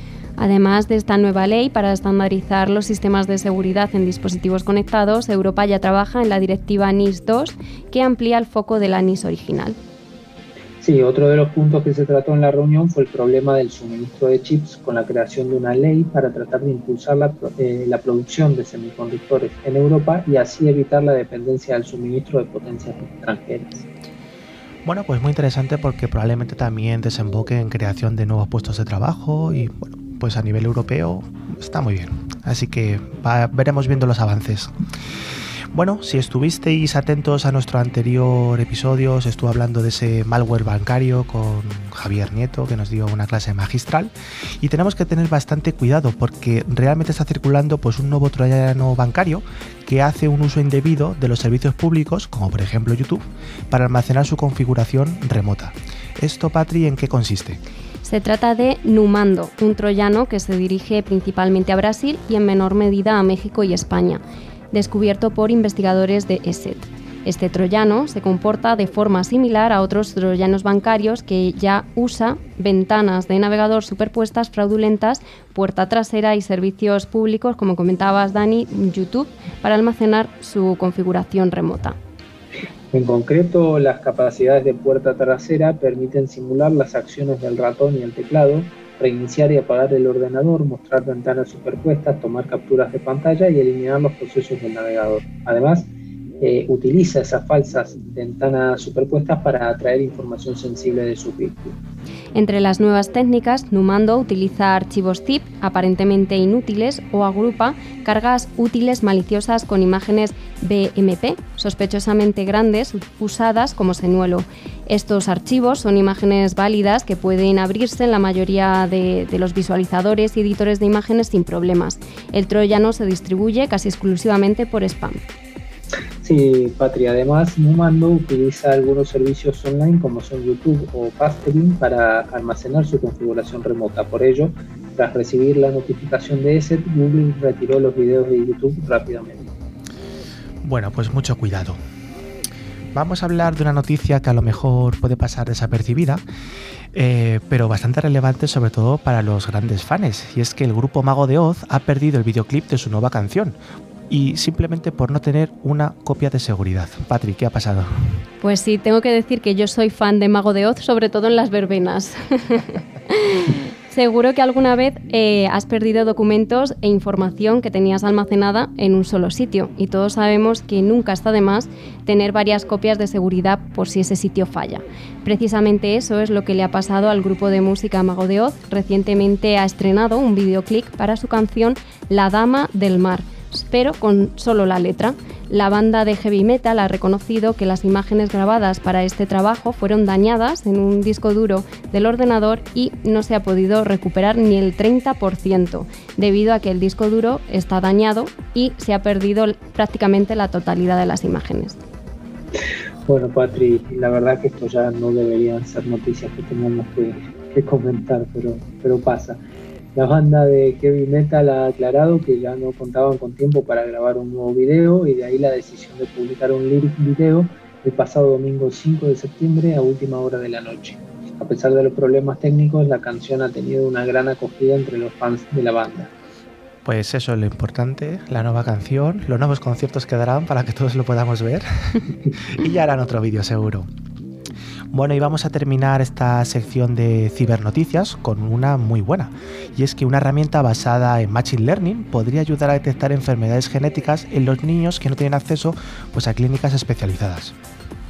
Además de esta nueva ley para estandarizar los sistemas de seguridad en dispositivos conectados, Europa ya trabaja en la directiva NIS 2 que amplía el foco de la NIS original. Sí, otro de los puntos que se trató en la reunión fue el problema del suministro de chips con la creación de una ley para tratar de impulsar la, eh, la producción de semiconductores en Europa y así evitar la dependencia del suministro de potencias extranjeras. Bueno, pues muy interesante porque probablemente también desemboque en creación de nuevos puestos de trabajo y bueno, pues a nivel europeo está muy bien. Así que veremos viendo los avances. Bueno, si estuvisteis atentos a nuestro anterior episodio, os estuve hablando de ese malware bancario con Javier Nieto, que nos dio una clase magistral. Y tenemos que tener bastante cuidado porque realmente está circulando pues, un nuevo troyano bancario que hace un uso indebido de los servicios públicos, como por ejemplo YouTube, para almacenar su configuración remota. ¿Esto, Patri, en qué consiste? Se trata de Numando, un troyano que se dirige principalmente a Brasil y en menor medida a México y España descubierto por investigadores de ESET. Este troyano se comporta de forma similar a otros troyanos bancarios que ya usa ventanas de navegador superpuestas fraudulentas, puerta trasera y servicios públicos, como comentabas Dani, YouTube, para almacenar su configuración remota. En concreto, las capacidades de puerta trasera permiten simular las acciones del ratón y el teclado, reiniciar y apagar el ordenador, mostrar ventanas superpuestas, tomar capturas de pantalla y eliminar los procesos del navegador. Además, eh, utiliza esas falsas ventanas superpuestas para atraer información sensible de su víctimas. Entre las nuevas técnicas, Numando utiliza archivos zip aparentemente inútiles o agrupa cargas útiles maliciosas con imágenes BMP sospechosamente grandes usadas como señuelo. Estos archivos son imágenes válidas que pueden abrirse en la mayoría de los visualizadores y editores de imágenes sin problemas. El troyano se distribuye casi exclusivamente por spam. Sí, Patria. Además, Numando utiliza algunos servicios online como son YouTube o Pasteling para almacenar su configuración remota. Por ello, Tras recibir la notificación de ese, Google retiró los videos de YouTube rápidamente. Bueno, pues mucho cuidado. Vamos a hablar de una noticia que a lo mejor puede pasar desapercibida, eh, pero bastante relevante sobre todo para los grandes fans, y es que el grupo Mago de Oz ha perdido el videoclip de su nueva canción, y simplemente por no tener una copia de seguridad. Patrick, ¿qué ha pasado? Pues sí, tengo que decir que yo soy fan de Mago de Oz, sobre todo en las verbenas. Seguro que alguna vez eh, has perdido documentos e información que tenías almacenada en un solo sitio y todos sabemos que nunca está de más tener varias copias de seguridad por si ese sitio falla. Precisamente eso es lo que le ha pasado al grupo de música Mago de Oz. Recientemente ha estrenado un videoclip para su canción La Dama del Mar pero con solo la letra. La banda de heavy metal ha reconocido que las imágenes grabadas para este trabajo fueron dañadas en un disco duro del ordenador y no se ha podido recuperar ni el 30% debido a que el disco duro está dañado y se ha perdido prácticamente la totalidad de las imágenes. Bueno, Patri, la verdad que esto ya no deberían ser noticias que tengamos que, que comentar, pero, pero pasa. La banda de heavy metal ha aclarado que ya no contaban con tiempo para grabar un nuevo video y de ahí la decisión de publicar un lyric video el pasado domingo 5 de septiembre a última hora de la noche. A pesar de los problemas técnicos, la canción ha tenido una gran acogida entre los fans de la banda. Pues eso es lo importante, la nueva canción, los nuevos conciertos quedarán para que todos lo podamos ver y ya harán otro vídeo seguro. Bueno, y vamos a terminar esta sección de cibernoticias con una muy buena, y es que una herramienta basada en Machine Learning podría ayudar a detectar enfermedades genéticas en los niños que no tienen acceso pues, a clínicas especializadas.